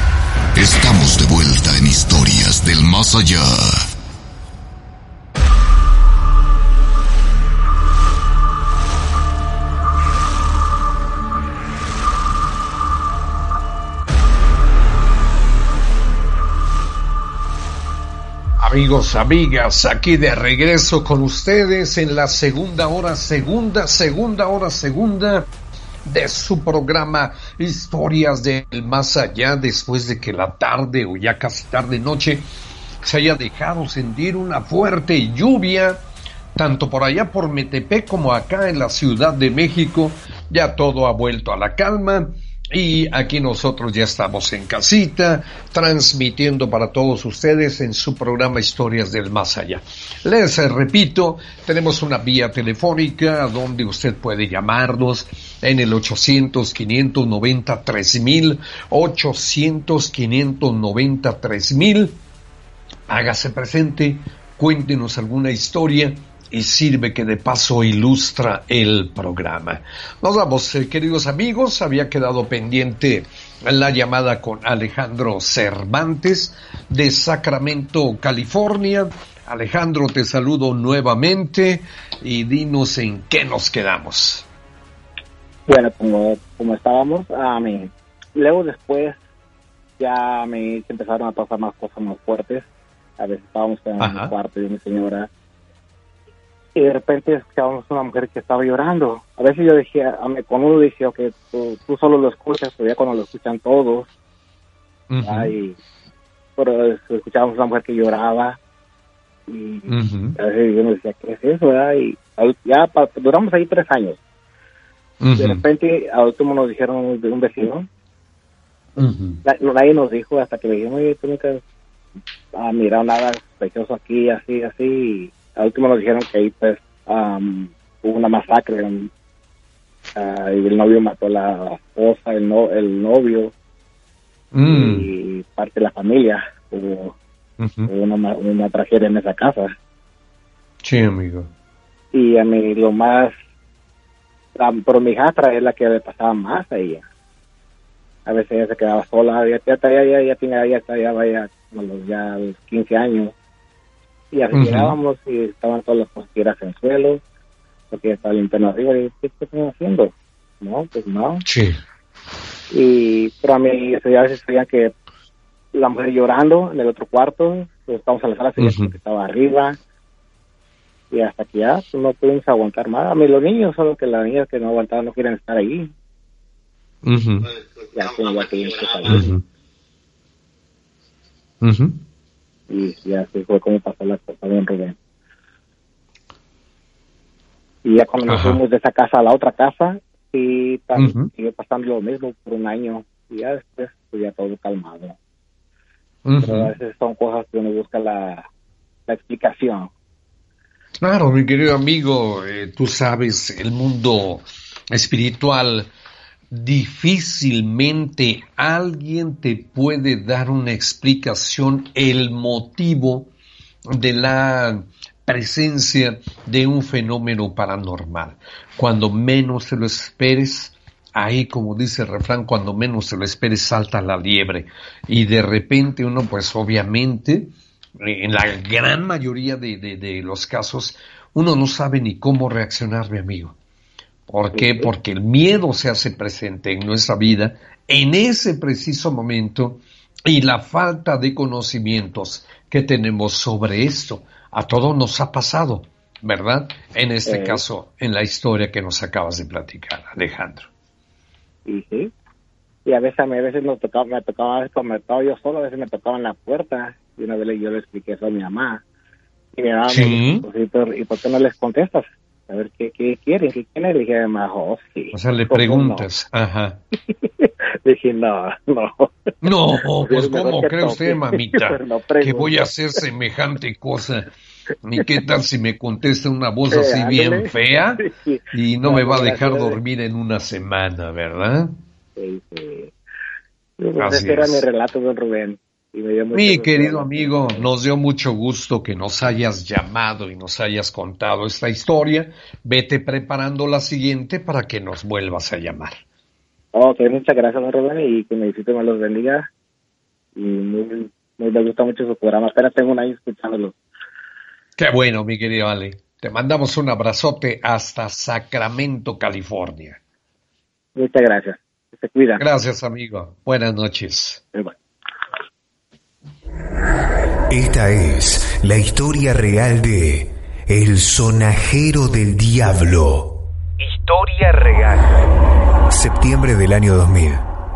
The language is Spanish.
Estamos de vuelta en historias del más allá. Amigos, amigas, aquí de regreso con ustedes en la segunda hora, segunda, segunda hora, segunda de su programa Historias del Más Allá, después de que la tarde o ya casi tarde noche se haya dejado sentir una fuerte lluvia, tanto por allá por Metepec como acá en la Ciudad de México, ya todo ha vuelto a la calma y aquí nosotros ya estamos en casita, transmitiendo para todos ustedes en su programa Historias del Más Allá. Les repito, tenemos una vía telefónica donde usted puede llamarnos en el 800-590-3000, 800-590-3000. Hágase presente, cuéntenos alguna historia y sirve que de paso ilustra el programa. Nos vamos, eh, queridos amigos, había quedado pendiente la llamada con Alejandro Cervantes de Sacramento, California. Alejandro, te saludo nuevamente y dinos en qué nos quedamos. Bueno, como, como estábamos, a mí, luego después ya me empezaron a pasar más cosas más fuertes. A veces estábamos en el cuarto de mi señora y de repente escuchábamos una mujer que estaba llorando. A veces yo decía, a cuando uno dice, que tú, solo lo escuchas, pero ya cuando lo escuchan todos, pero escuchábamos una mujer que lloraba y a veces yo me decía, ¿qué es eso? Y ya duramos ahí tres años. De repente, al último nos dijeron de un vecino, nadie nos dijo hasta que me dijeron, oye, tú nunca has mirado nada sospechoso aquí, así, así, al último nos dijeron que ahí pues hubo una masacre ah, y el novio mató a la esposa, el, no, el novio mm. y parte de la familia. Hubo, una, una, tragedia en esa casa. Sí, amigo. Y a mí lo más, pero mi hijastra es la que le pasaba más a ella. A veces ella se quedaba sola, ya, ya, ya, ya, ya, ya, ya, ya, vaya, ya a los 15 años y así y estaban todas las conspiras en el suelo, porque estaba limpiando arriba y ¿qué están haciendo? No, pues no. Sí. Y pero a mí a veces sabían que la mujer llorando en el otro cuarto, pues estamos a la sala, uh que estaba arriba, y hasta que ya pues, no pudimos aguantar más. A mí los niños, solo que las niñas que no aguantaban no quieren estar ahí. Ya, ya que salir y, así fue como pasó la cosa de Rubén. Y ya cuando nos fuimos de esa casa a la otra casa, y también siguió pasando lo mismo por un año, y ya después pues ya todo calmado. Pero a veces son cosas que uno busca la, la explicación. Claro, mi querido amigo, eh, tú sabes, el mundo espiritual difícilmente alguien te puede dar una explicación, el motivo de la presencia de un fenómeno paranormal. Cuando menos te lo esperes, ahí como dice el refrán, cuando menos te lo esperes salta la liebre. Y de repente uno pues obviamente, en la gran mayoría de, de los casos, uno no sabe ni cómo reaccionar, mi amigo. ¿Por qué? Porque el miedo se hace presente en nuestra vida en ese preciso momento y la falta de conocimientos que tenemos sobre esto. A todos nos ha pasado, ¿verdad? En este caso, en la historia que nos acabas de platicar, Alejandro. Y sí. Y a veces, a veces me tocaba, me tocaba, me tocaba yo solo, a veces me tocaba en la puerta y una vez yo le expliqué eso a mi mamá. Y mi mamá ¿Sí? ¿y por qué no les contestas? A ver qué, qué quieren, qué quieren. Le dije, además, oh, sí. O sea, le preguntas, ajá. dije, no, no. No, pues ¿cómo cree usted, mamita, que voy a hacer semejante cosa? ¿Ni qué tal si me contesta una voz así bien fea y no, me va a dejar dormir en una semana, verdad? Sí, sí. Así era mi relato, don Rubén. Mi querido amigo, nos dio mucho gusto que nos hayas llamado y nos hayas contado esta historia. Vete preparando la siguiente para que nos vuelvas a llamar. Ok, muchas gracias, Rubén, y que me visite, me los bendiga. Y muy, me gusta mucho su programa. Apenas tengo un año escuchándolo. Qué bueno, mi querido Ale. Te mandamos un abrazote hasta Sacramento, California. Muchas gracias. Se cuida. Gracias, amigo. Buenas noches. Bye. Esta es la historia real de El Sonajero del Diablo. Historia real. Septiembre del año 2000.